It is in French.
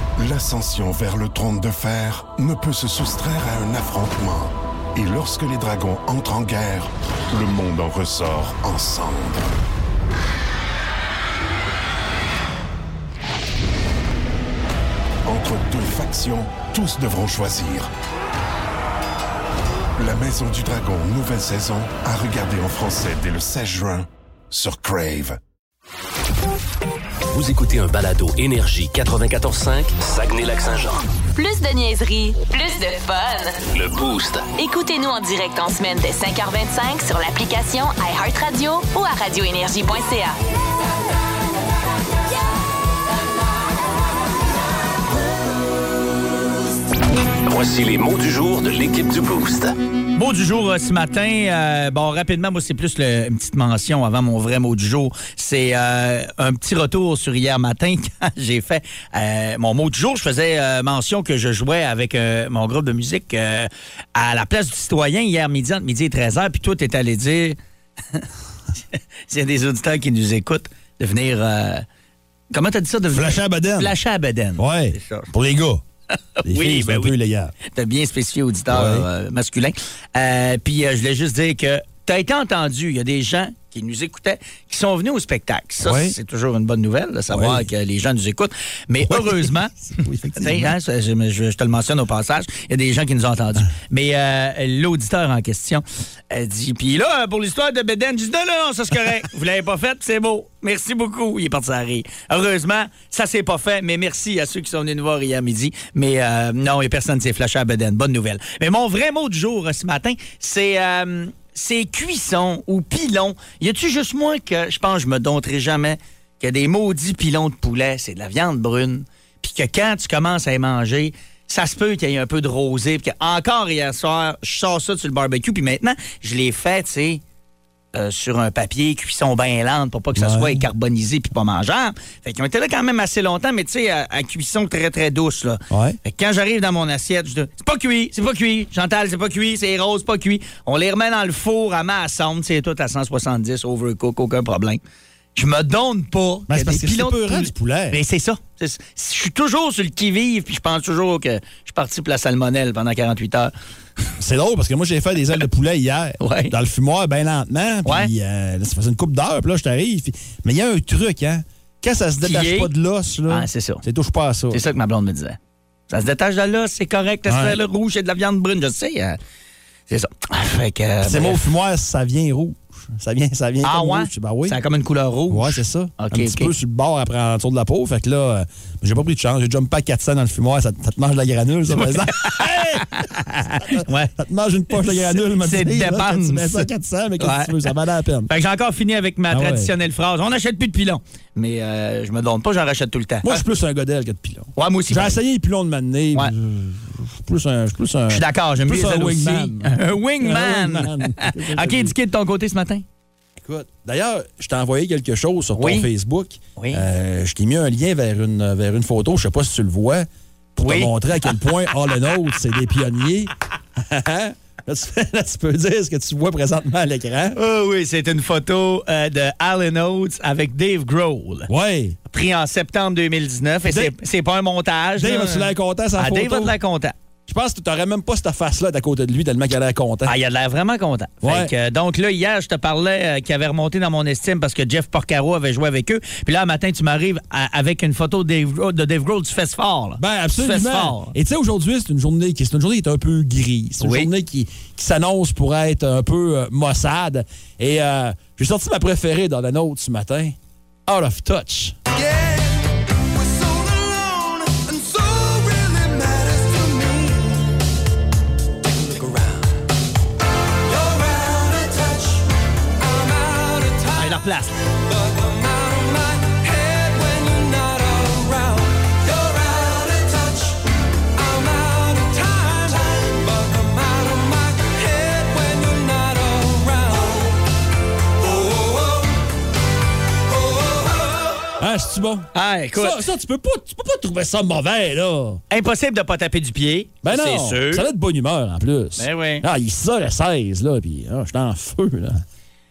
L'ascension vers le trône de fer ne peut se soustraire à un affrontement. Et lorsque les dragons entrent en guerre, le monde en ressort en cendres. Entre deux factions, tous devront choisir. La Maison du Dragon, nouvelle saison, à regarder en français dès le 16 juin sur Crave. Vous écoutez un balado Énergie 94.5, Saguenay-Lac-Saint-Jean. Plus de niaiserie, plus de fun. Le Boost. Écoutez-nous en direct en semaine dès 5h25 sur l'application iHeartRadio ou à radioénergie.ca. Voici les mots du jour de l'équipe du Boost. Mot du jour euh, ce matin. euh, bon, rapidement, moi, c'est plus le- une petite mention avant mon vrai mot du jour. C'est euh, un petit retour sur hier matin quand j'ai fait euh, mon mot du jour. Je faisais euh, mention que je jouais avec euh, mon groupe de musique euh, à la place du citoyen hier midi, entre midi et 13h. Puis toi, t'es allé dire, s'il y a des auditeurs qui nous écoutent, de venir... euh, comment t'as dit ça? De venir- Flasher à Baden. Flasher à Baden. Ouais. C'est ça. Pour les gars. Les Oui, filles, c'est ben un peu oui. illégal. T'as bien spécifié auditeur Ouais. euh, masculin. Euh, Puis euh, je voulais juste dire que t'as été entendu. Il y a des gens qui nous écoutaient, qui sont venus au spectacle. Ça, Ouais. c'est toujours une bonne nouvelle, de savoir Ouais. que les gens nous écoutent. Mais heureusement, Oui, effectivement. T'sais, hein, ça, je, je- je te le mentionne au passage, il y a des gens qui nous ont entendus. Mais euh, l'auditeur en question euh, dit, puis là, pour l'histoire de Beden, je dis, non, non, non, ça c'est correct, vous l'avez pas fait, c'est beau, merci beaucoup, il est parti à rire. Heureusement, ça s'est pas fait, mais merci à ceux qui sont venus nous voir hier midi. Mais euh, non, il y a personne qui s'est flashé à Beden, bonne nouvelle. Mais mon vrai mot du jour euh, ce matin, c'est... euh, c'est cuisson ou pilon. Y a-tu juste moi que je pense que je me dompterai jamais que des maudits pilons de poulet, c'est de la viande brune puis que quand tu commences à les manger, ça se peut qu'il y ait un peu de rosé, puis que encore hier soir, je sors ça sur le barbecue, puis maintenant, je l'ai fait, tu sais, euh, sur un papier cuisson bien lente pour pas que ça Ouais. soit carbonisé puis pas mangeable. Fait qu'on était là quand même assez longtemps, mais tu sais, à, à cuisson très, très douce, là. Ouais. Fait que quand j'arrive dans mon assiette, je dis « C'est pas cuit, c'est pas cuit, Chantal, c'est pas cuit, c'est rose, c'est pas cuit. » On les remet dans le four à ma assemble, c'est tout à 170, overcook, aucun problème. Je me donne pas. Il y Ben, a c'est parce des que c'est pilons de peurant, poulet. du poulet. Mais c'est ça. C'est ça. Je suis toujours sur le qui-vive, puis je pense toujours que je suis parti pour la salmonelle pendant 48 heures. C'est drôle parce que moi, j'ai fait des ailes de poulet hier. Ouais. Dans le fumoir, bien lentement. Puis Ouais. euh, là, ça faisait une coupe d'heure. Puis là, je t'arrive. puis- Mais il y a un truc, hein. Quand ça se détache est- pas de l'os, là. Ah, c'est ça. Tu touches pas à ça. C'est ça que ma blonde me disait. Ça se détache de là, c'est correct, Ouais. c'est le rouge et de la viande brune, je sais. hein. C'est ça. Ah, Fait que, euh, C'est bref. moi, au fumoir, ça vient rouge. Ça vient, ça vient Ah comme ouais? rouge. Ben oui. Ça a comme une couleur rouge. Ouais, c'est ça. un OK, petit OK. peu sur le bord après en dessous de la peau. Fait que là, euh, j'ai pas pris de chance. J'ai déjà me pas 400 dans le fumoir. Ça, ça te mange de la granule, ça, par exemple. Ouais. Ça te mange une poche de granule, m'a dit. C'est de là, quand Tu mets dépense. ça 400, mais qu'est-ce que Ouais. tu veux? Ça valait la peine. Fait que j'ai encore fini avec ma Ah ouais. traditionnelle phrase. On n'achète plus de pilons. Mais euh, je me donne pas, j'en rachète tout le temps. Moi, je suis plus un godel que de pilon. Ouais, moi aussi. J'ai essayé les pilons de m'amener. Ouais. puis, euh, Je suis plus un. Je suis plus un- Je suis d'accord, j'aime Plus bien un les ailes aussi. wingman. Un wingman. Un wingman. OK, Dicky, de ton côté ce matin? Écoute, D'ailleurs, je t'ai envoyé quelque chose sur ton Oui. Facebook. Oui. Euh, je t'ai mis un lien vers une, vers une photo. Je sais pas si tu le vois. Pour Oui. te montrer à quel point All and Oates, c'est des pionniers. là, tu, là, tu peux dire ce que tu vois présentement à l'écran. Oh oui, c'est une photo euh, de Alan Oates avec Dave Grohl, Oui. pris en septembre 2019. Et Dave- c'est, c'est pas un montage. Dave, là. as-tu l'air content, sa ah, Dave photo? a de l'air content. Je pense que tu n'aurais même pas cette face-là d'à côté de lui tellement qu'il a l'air content. Ah, il a de l'air vraiment content. Fait Ouais. que, euh, donc là, hier, je te parlais euh, qu'il avait remonté dans mon estime parce que Jeff Porcaro avait joué avec eux. Puis là, un matin, tu m'arrives à- avec une photo de Dave, Grohl- de Dave Grohl, tu fesses fort. là. Ben Tu fesses absolument. fort. Et tu sais, aujourd'hui, c'est une journée qui, c'est une journée qui est un peu grise. C'est une Oui. journée qui, qui s'annonce pour être un peu euh, maussade. Et euh, j'ai sorti ma préférée dans la note ce matin. Out of touch. Ah, il leur place. Oh, Oh, Ah, c'est-tu bon? Ah, écoute, Ça, ça, tu peux pas, tu peux pas trouver ça mauvais, là. impossible de pas taper du pied. Ben non. C'est sûr. Ça a de bonne humeur, en plus. Ben oui. Ah, il sort le 16, là, puis ah, je suis en feu, là.